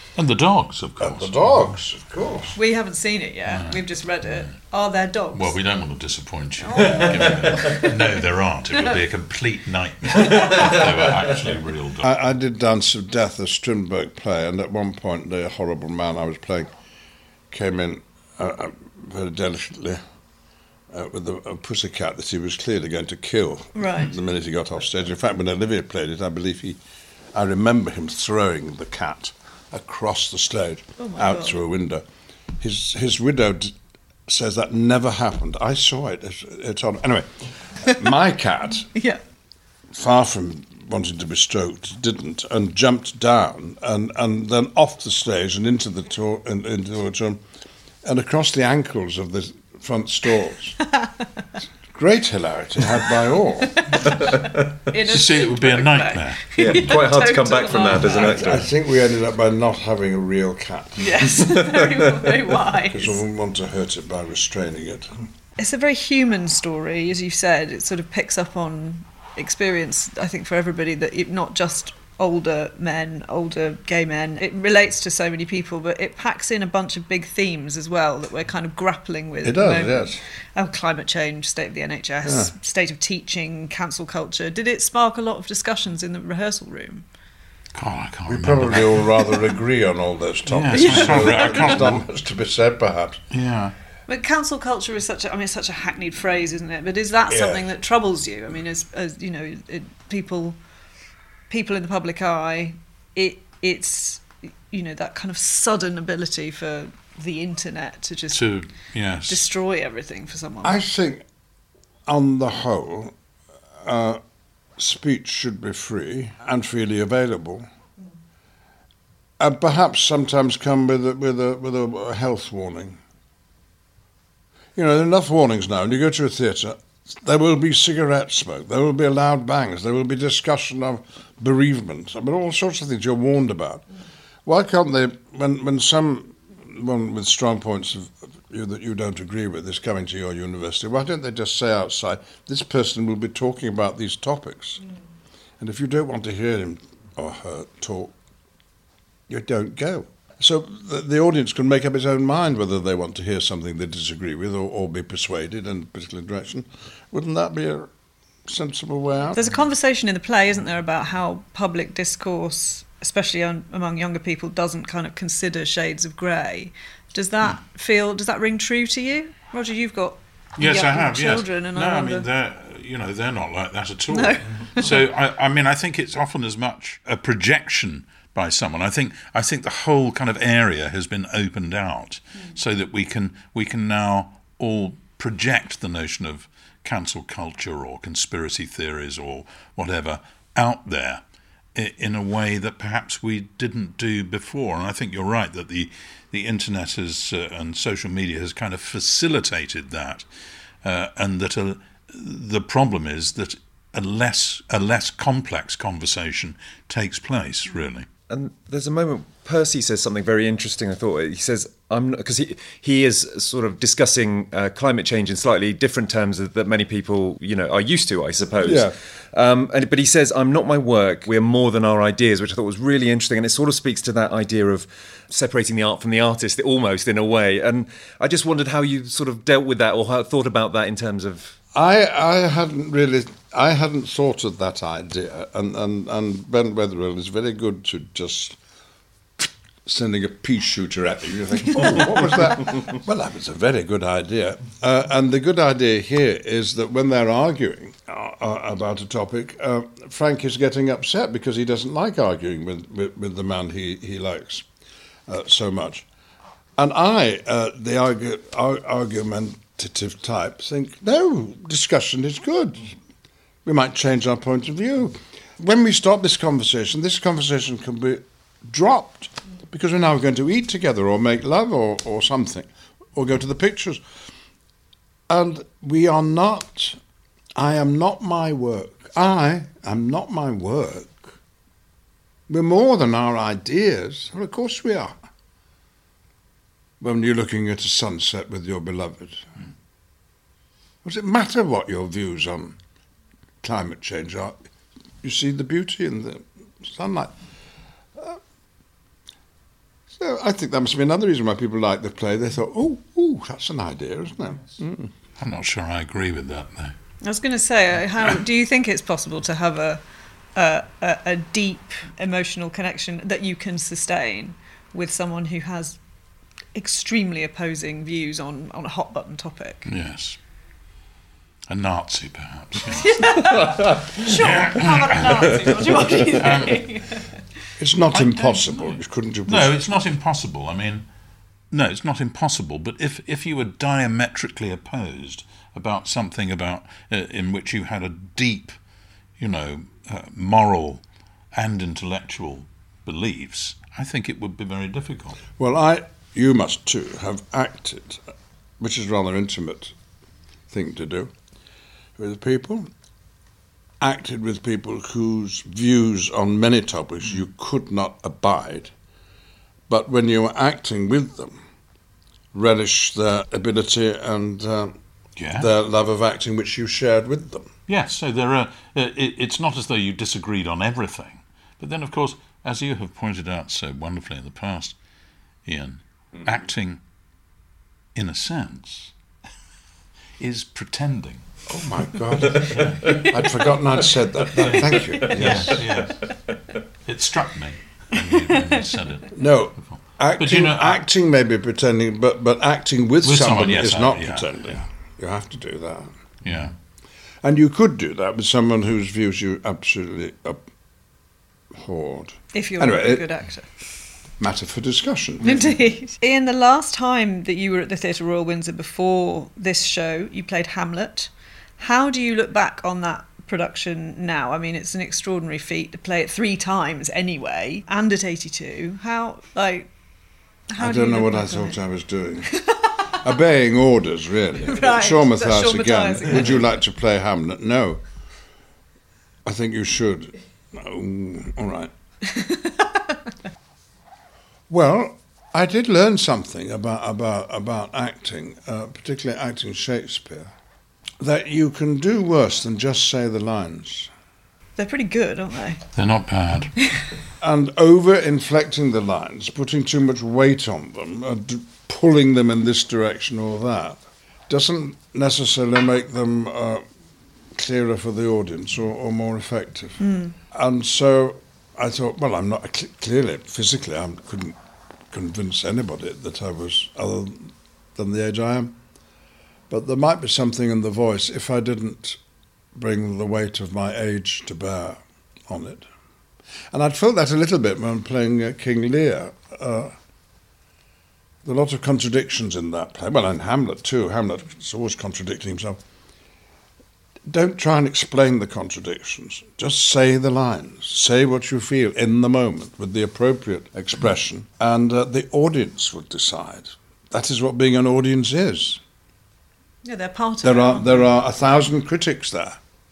And the dogs, of course. And the dogs, of course. We haven't seen it yet. We've just read it. Are there dogs? Well, we don't want to disappoint you. Oh. No, there aren't. It would be a complete nightmare if they were actually real dogs. I, I did Dance of Death, a Strindberg play, and at one point the horrible man I was playing came in uh, uh, very delicately uh, with a, a pussycat that he was clearly going to kill Right. the minute he got off stage. In fact, when Olivier played it, I believe he, I remember him throwing the cat across the stage Oh out God. through a window. His his widow d- says that never happened. I saw it. It's, it's on. Anyway, my cat yeah. far from wanting to be stroked, didn't, and jumped down and, and then off the stage and into the tour, in, into the auditorium and across the ankles of the front stalls. Great hilarity had by all. In a You see, it would be a Strindberg nightmare. Yeah, quite hard to come back from that as an nightmare. I actor. think we ended up by not having a real cat Yes, very, very wise. because I wouldn't want to hurt it by restraining it. It's a very human story, as you said. It sort of picks up on experience, I think, for everybody, that it, not just older men, older gay men. It relates to so many people, but it packs in a bunch of big themes as well that we're kind of grappling with. It at does, moment. yes. Oh, climate change, state of the NHS, Yeah. state of teaching, cancel culture. Did it spark a lot of discussions in the rehearsal room? God, I can't We remember. probably all rather agree on all those topics. Yes, I can't I There's can't not much to be said, perhaps. Yeah. But cancel culture is such a, I mean, such a hackneyed phrase, isn't it? But is that Yeah. something that troubles you? I mean, as, as you know, it, people, people in the public eye, it, it's, you know, that kind of sudden ability for the internet to just To, yes. destroy everything for someone. I think, on the whole, uh, speech should be free and freely available. And perhaps sometimes come with a, with a with a health warning. You know, there are enough warnings now. When you go to a theatre, there will be cigarette smoke, there will be loud bangs, there will be discussion of bereavement. I mean, all sorts of things you're warned about. Why can't they, when, when someone with strong points of you that you don't agree with is coming to your university, why don't they just say outside, this person will be talking about these topics? And if you don't want to hear him or her talk, you don't go. So the, the audience can make up its own mind whether they want to hear something they disagree with or, or be persuaded in a particular direction. Wouldn't that be a sensible way out? There's a conversation in the play, isn't there, about how public discourse, especially on, among younger people, doesn't kind of consider shades of grey. Does that Hmm. feel? Does that ring true to you, Roger? You've got Yes, young I have. children, yes. and no, I I, mean they're you know they're not like that at all. No. so I, I mean I think it's often as much a projection by someone. I think I think the whole kind of area has been opened out so that we can we can now all project the notion of cancel culture or conspiracy theories or whatever out there in a way that perhaps we didn't do before. And I think you're right that the the internet has uh, and social media has kind of facilitated that, uh, and that a, the problem is that a less a less complex conversation takes place. Really, And there's a moment Percy says something very interesting. I thought he says I'm not because he he is sort of discussing uh, climate change in slightly different terms that that many people you know are used to, I suppose. Yeah. Um, and but he says I'm not my work. We're more than our ideas, which I thought was really interesting, and it sort of speaks to that idea of separating the art from the artist, almost in a way. And I just wondered how you sort of dealt with that or how, thought about that in terms of I I hadn't really I hadn't thought of that idea, and and and Ben Weatherill is very good to just sending a pea shooter at you. You think, oh, what was that? well, that was a very good idea. Uh, and the good idea here is that when they're arguing uh, uh, about a topic, uh, Frank is getting upset because he doesn't like arguing with with, with the man he he likes uh, so much. And I, uh, the argu- ar- argumentative type, think, no, discussion is good. We might change our point of view. When we stop this conversation, this conversation can be dropped because we're now going to eat together or make love or, or something or go to the pictures. And we are not, I am not my work. I am not my work. We're more than our ideas. Well, of course we are when you're looking at a sunset with your beloved. Hmm. Does it matter what your views on climate change are? you see the beauty in the sunlight. Uh, so I think that must be another reason why people like the play. They thought, oh, ooh, that's an idea, isn't it? Mm. I'm not sure I agree with that, though. I was going to say, uh, how do you think it's possible to have a, a, a, a deep emotional connection that you can sustain with someone who has extremely opposing views on, on a hot button topic? Yes. A Nazi, perhaps. sure. How about a Nazi? What do you, what do you think? It's not I impossible, know. couldn't you? No, it's not impossible. I mean, no, it's not impossible. But if if you were diametrically opposed about something about uh, in which you had a deep, you know, uh, moral and intellectual beliefs, I think it would be very difficult. Well, I, you must too, have acted, which is a rather intimate thing to do, with people. Acted with people whose views on many topics you could not abide, but when you were acting with them, relished their ability and uh, Yeah. their love of acting, which you shared with them. Yes, so there are. Uh, it, it's not as though you disagreed on everything, but then, of course, as you have pointed out so wonderfully in the past, Ian, acting, in a sense, is pretending. Oh my God! I'd forgotten I'd said that. Thank you. Yes, yes. It struck me when you, when you said it. No, acting, but you know, acting may be pretending, but but acting with, With someone, somebody yes, is I- not yeah, pretending. yeah. You have to do that, Yeah. and you could do that with someone whose views you absolutely abhorred. If you're Anyway, a it- good actor. Matter for discussion. Indeed. Ian, the last time that you were at the Theatre Royal Windsor before this show, you played Hamlet. How do you look back on that production now? I mean, it's an extraordinary feat to play it three times anyway, and at 82. How, like, how I do don't know what I thought it? I was doing. Obeying orders, really. Right, Shaw that's again. Mathias again. Would you like to play Hamlet? No. I think you should. Oh, all right. well, I did learn something about about about acting, uh, particularly acting Shakespeare. That you can do worse than just say the lines. They're pretty good, aren't they? They're not bad. and over inflecting the lines, putting too much weight on them, and pulling them in this direction or that, doesn't necessarily make them uh, clearer for the audience or, or more effective. And so I thought, well, I'm not cl- clearly physically, I couldn't convince anybody that I was other than the age I am. But there might be something in the voice if I didn't bring the weight of my age to bear on it. And I'd felt that a little bit when playing uh, King Lear. Uh, there are a lot of contradictions in that play. Well, and Hamlet too. Hamlet is always contradicting himself. Don't try and explain the contradictions. Just say the lines. Say what you feel in the moment with the appropriate expression, and uh, the audience will decide. That is what being an audience is. Yeah, they're part of There it. are aren't there are a thousand critics there,